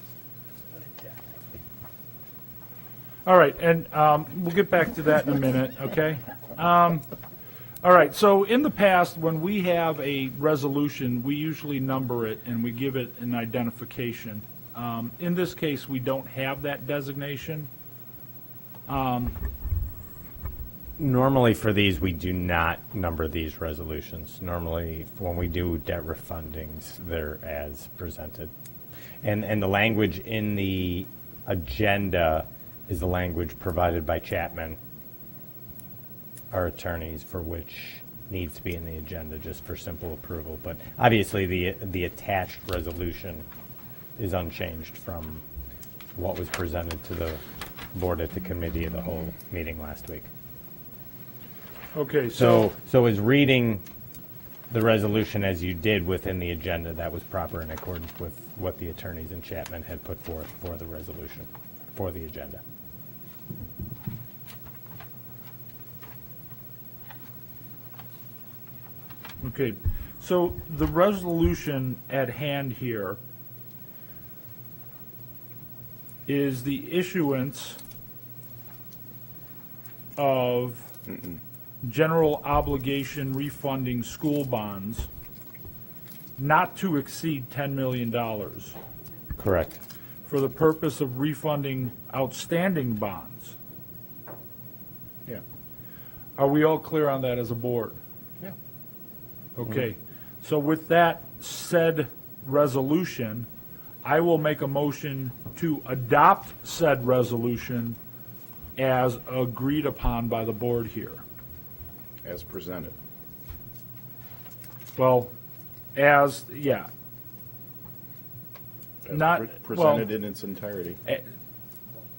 All right, and um, we'll get back to that in a minute, okay? Um, All right, so in the past, when we have a resolution, we usually number it and we give it an identification. Um, In this case, we don't have that designation. Normally for these, we do not number these resolutions. Normally, when we do debt refundings, they're as presented. And, and the language in the agenda is the language provided by Chapman, our attorneys, for which needs to be in the agenda just for simple approval. But obviously, the, the attached resolution is unchanged from what was presented to the board at the committee of the whole meeting last week. Okay, so, So, so is reading the resolution as you did within the agenda, that was proper in accordance with what the attorneys in Chapman had put forth for the resolution, for the agenda? okay, so the resolution at hand here is the issuance of general obligation refunding school bonds not to exceed $10 million Correct. for the purpose of refunding outstanding bonds. Yeah. Are we all clear on that as a board? Yeah. Okay, so with that said resolution, I will make a motion to adopt said resolution as agreed upon by the board here. As presented. Well, as, yeah, As Not- pre- well- Presented in its entirety. it,